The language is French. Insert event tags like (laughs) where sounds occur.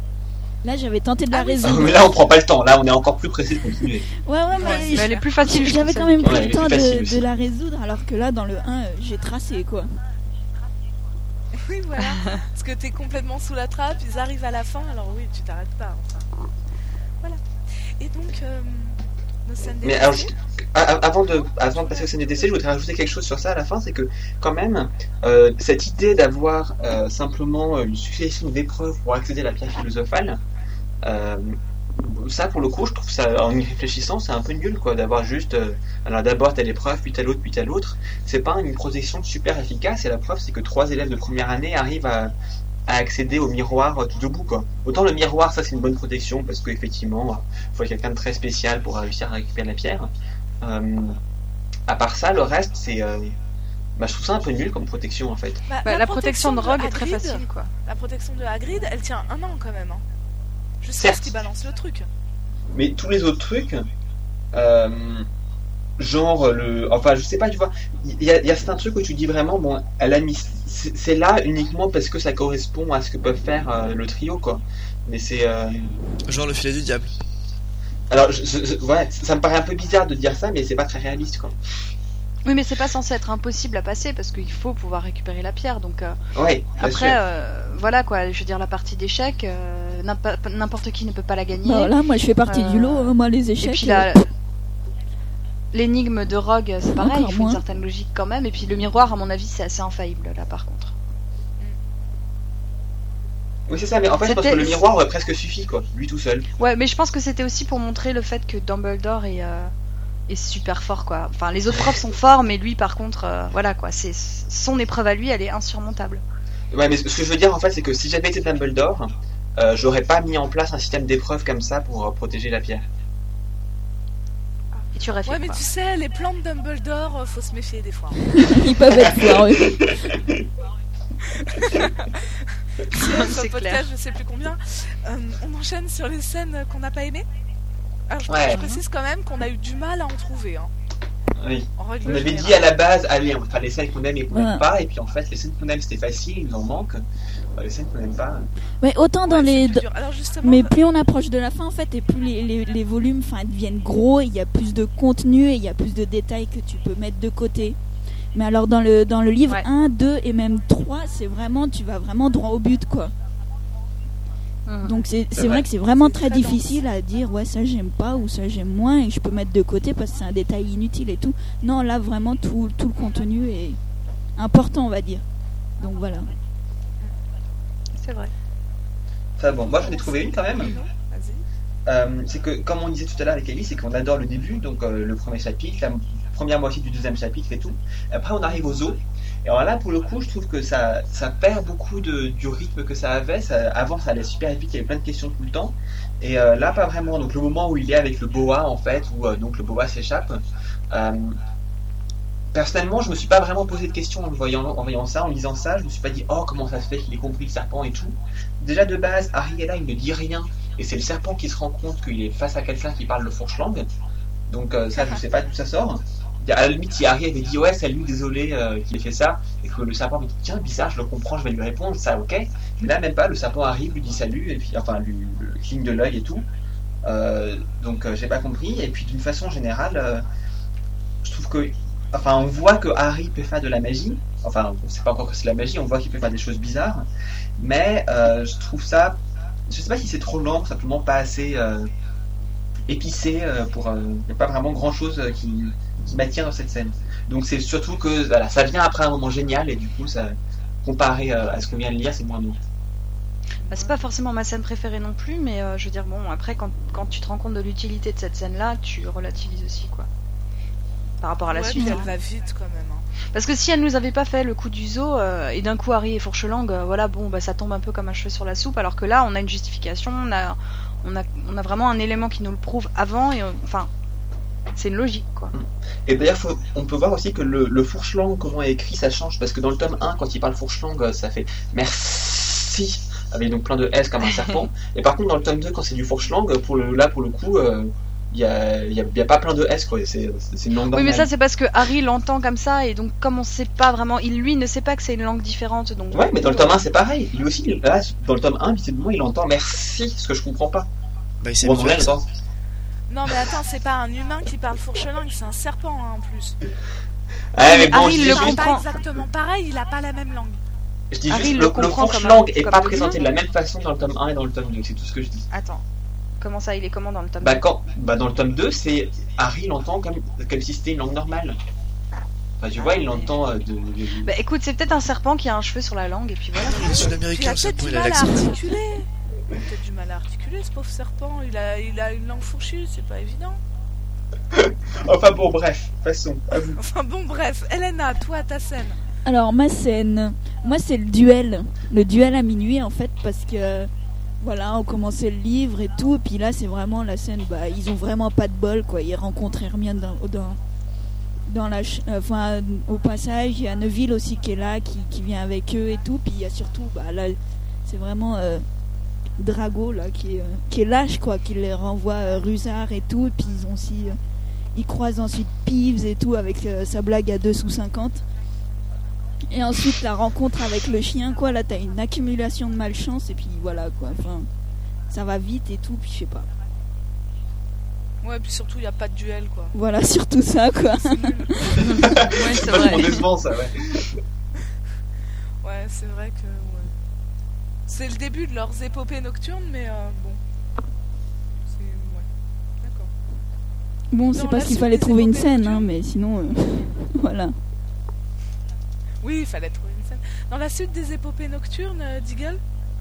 Là j'avais tenté de la Ah résoudre. (laughs) mais là, on prend pas le temps. Là, on est encore plus pressé de continuer. Ouais, ouais, mais. Ouais, Mais elle est plus facile, J'avais quand même pris le temps de, de la résoudre, alors que là dans le 1, euh, j'ai tracé quoi. Oui, voilà. (laughs) Parce que t'es complètement sous la trappe, ils arrivent à la fin, alors oui, tu t'arrêtes pas. Enfin. Voilà. Et donc, euh, nos scènes Mais d'évasion- alors, je- a- a- avant de, avant de passer au scène des décès, je voudrais rajouter quelque chose sur ça à la fin, c'est que quand même, euh, cette idée d'avoir euh, simplement une succession d'épreuves pour accéder à la pierre philosophale, euh, ça pour le coup, je trouve ça, en y réfléchissant, c'est un peu nul quoi, d'avoir juste, euh, alors d'abord telle épreuve, puis telle autre, puis telle autre. C'est pas une protection super efficace, et la preuve c'est que trois élèves de première année arrivent à, à accéder au miroir euh, tout debout quoi. Autant le miroir, ça c'est une bonne protection parce qu'effectivement, il faut quelqu'un de très spécial pour réussir à récupérer la pierre. Euh, à part ça, le reste, c'est. euh, Bah, je trouve ça un peu nul comme protection en fait. Bah, Bah, la protection de Rogue est très facile, quoi. La protection de Hagrid, elle tient un an quand même. Hein. Jusqu'à Certes. ce qu'il balance le truc. Mais tous les autres trucs, euh, genre le. Enfin, je sais pas, tu vois, il y, a- il y a certains trucs où tu dis vraiment, bon, elle a mis. C'est là uniquement parce que ça correspond à ce que peuvent faire euh, le trio, quoi. Mais c'est. euh, Genre le filet du diable. Alors, je- je- je- ouais, ça me paraît un peu bizarre de dire ça, mais c'est pas très réaliste, quoi. Oui, mais c'est pas censé être impossible à passer parce qu'il faut pouvoir récupérer la pierre. Donc euh, Ouais, après, euh, voilà quoi. Je veux dire, la partie d'échecs, euh, n'impa- n'importe qui ne peut pas la gagner. Bah, là, moi, je fais partie Euh, du lot. hein. Moi, les Et échecs. puis la- l'énigme de Rogue, c'est pareil, Encore il faut moins. une certaine logique quand même. Et puis le miroir, à mon avis, c'est assez infaillible là par contre. Oui, c'est ça, mais en fait, je pense que C'était- le miroir aurait presque suffi, quoi, lui tout seul. Ouais, mais je pense que c'était aussi pour montrer le fait que Dumbledore est, euh, est super fort quoi. Enfin, les autres profs sont forts, mais lui par contre, euh, voilà quoi. C'est son épreuve à lui, elle est insurmontable. Ouais, mais ce ce que je veux dire, en fait, c'est que si j'avais été Dumbledore, euh, j'aurais pas mis en place un système d'épreuves comme ça pour euh, protéger la pierre. Et tu aurais fait Ouais, mais tu sais, les plans de Dumbledore, euh, faut se méfier des fois. (laughs) Ils peuvent être foireux. (laughs) Sur C'est le podcast, clair. je sais plus combien. Euh, on enchaîne sur les scènes qu'on n'a pas aimées. Alors, je, Ouais. je précise quand même qu'on a eu du mal à en trouver. Hein, Oui. en On avait générale. dit à la base, allez, on va faire les scènes qu'on aime et qu'on Ouais. n'aime pas, et puis en fait, les scènes qu'on aime c'était facile, il nous en manque. Les scènes qu'on n'aime pas. Mais autant dans Ouais, les. Alors Mais plus on approche de la fin, en fait, et plus les, les, les volumes enfin, deviennent gros, et il y a plus de contenu et il y a plus de détails que tu peux mettre de côté. Mais alors, dans le, dans le livre Ouais. 1, 2 et même 3, c'est vraiment, tu vas vraiment droit au but, quoi. Mhm. Donc, c'est c'est vrai. vrai que c'est vraiment très difficile à dire, ouais, ça j'aime pas ou ça j'aime moins, et je peux mettre de côté parce que c'est un détail inutile et tout. Non, là, vraiment, tout, tout le contenu est important, on va dire. Donc, voilà. C'est vrai. Enfin bon, moi j'en ai trouvé une quand même. Euh, c'est que, comme on disait tout à l'heure avec Ellie, c'est qu'on adore le début, donc euh, le premier chapitre, la première moitié du deuxième chapitre et tout. Après, on arrive aux eaux. Et alors là, pour le coup, je trouve que ça, ça perd beaucoup de, du rythme que ça avait. Ça, avant, ça allait super vite, il y avait plein de questions tout le temps. Et euh, là, pas vraiment. Donc le moment où il est avec le boa, en fait, où donc le boa s'échappe. Personnellement, je me suis pas vraiment posé de questions en voyant, en ça, en lisant ça. Je me suis pas dit, oh, comment ça se fait qu'il ait compris le serpent et tout. Déjà de base, là, il ne dit rien. Et c'est le serpent qui se rend compte qu'il est face à quelqu'un qui parle le fourche-langue. Donc euh, ça, je sais pas d'où ça sort. À la limite, si Harry avait dit ouais, salut, désolé euh, qu'il ait fait ça, et que le serpent me dit tiens, bizarre, je le comprends, je vais lui répondre, ça, ok. Mais là, même pas, le serpent arrive, lui dit salut, et puis enfin, lui, cligne de l'œil et tout. Euh, donc, euh, j'ai pas compris. Et puis, d'une façon générale, je trouve que, enfin, on voit que Harry peut faire de la magie. Enfin, on sait pas encore que c'est de la magie, on voit qu'il peut faire des choses bizarres. Mais euh, je trouve ça, je sais pas si c'est trop lent, simplement pas assez euh, épicé euh, pour. Il n'y a pas vraiment grand chose qui qui m'attire dans cette scène. Donc c'est surtout que voilà, ça vient après un moment génial et du coup ça comparé à ce qu'on vient de lire, c'est moins bon. Bah, c'est pas forcément ma scène préférée non plus, mais je veux dire, bon, après, quand, quand tu te rends compte de l'utilité de cette scène-là, tu relativises aussi, quoi. Par rapport à la Ouais, suite. hein. elle va vite quand même. hein. Parce que si elle nous avait pas fait le coup du zoo, euh, et d'un coup Harry et Fourche-Langue, euh, voilà, bon, bah ça tombe un peu comme un cheveu sur la soupe, alors que là, on a une justification, on a, on a, on a vraiment un élément qui nous le prouve avant, et enfin, c'est une logique, quoi. Et d'ailleurs, on peut voir aussi que le, le fourche-langue, comment est écrit, ça change parce que dans le tome 1, quand il parle fourche-langue, euh, ça fait merci avec donc plein de S comme un serpent. (laughs) et par contre, dans le tome 2, quand c'est du fourche-langue, pour le, là pour le coup, euh, il y, a, y a- il y a pas plein de S quoi. C'est c'est une langue Oui, normale. mais ça, c'est parce que Harry l'entend comme ça, et donc, comme on sait pas vraiment, il lui ne sait pas que c'est une langue différente, donc. Ouais, mais dans le tome 1, c'est pareil. Lui aussi, là, dans le tome 1, visiblement, il entend merci, ce que je comprends pas. Bah, il Bon, vrai, ça. Non, mais attends, c'est pas un humain qui parle fourche-langue, c'est un serpent hein, en plus. Ouais, (laughs) mais bon, Harry je le dis Il juste- parle pas comprend. exactement pareil, il a pas la même langue. Je dis Harry juste, le le, le comprend fourche-langue est pas présenté de la même façon dans le tome 1 et dans le tome 2, c'est tout ce que je dis. Attends. Comment ça, il est comment dans le tome Bah, 2? quand, bah dans le tome 2, c'est Harry l'entend comme, comme si c'était une langue normale. Enfin, tu vois, il l'entend euh, de, de- Bah écoute, c'est peut-être un serpent qui a un cheveu sur la langue, et puis voilà. Il est Puis il a le peut-être serpent, du il a mal à articuler. Il a peut-être du mal à articuler, ce pauvre serpent. Il a, il a une langue fourchue, c'est pas évident. (laughs) Enfin bon, bref, passons, à vous. Enfin bon, bref. Elena, toi, ta scène. Alors ma scène, moi c'est le duel, le duel à minuit en fait parce que voilà on commençait le livre et tout et puis là c'est vraiment la scène bah ils ont vraiment pas de bol quoi ils rencontrent Hermione dans, la, euh, enfin, au passage, il y a Neville aussi qui est là, qui, vient avec eux et tout. Puis il y a surtout, bah, là, c'est vraiment euh, Drago là, qui est, euh, qui est lâche, quoi, qui les renvoie euh, Rusard et tout. Et puis ils ont aussi, euh, ils croisent ensuite Peeves et tout avec sa blague à 2 sous 50. Et ensuite la rencontre avec le chien, quoi. Là, t'as une accumulation de malchance et puis voilà, quoi. Enfin, ça va vite et tout. Puis je sais pas. Ouais, puis surtout, il n'y a pas de duel, quoi. Voilà, (laughs) surtout ça, quoi. (laughs) Ouais, c'est vrai. ça, ouais. (laughs) Ouais, c'est vrai que. Ouais. C'est le début de leurs épopées nocturnes, mais euh, bon. C'est. Ouais. D'accord. Bon, c'est parce qu'il fallait trouver une scène, hein, mais sinon, euh, voilà. Oui, il fallait trouver une scène. Dans la suite des épopées nocturnes, euh, Deagle,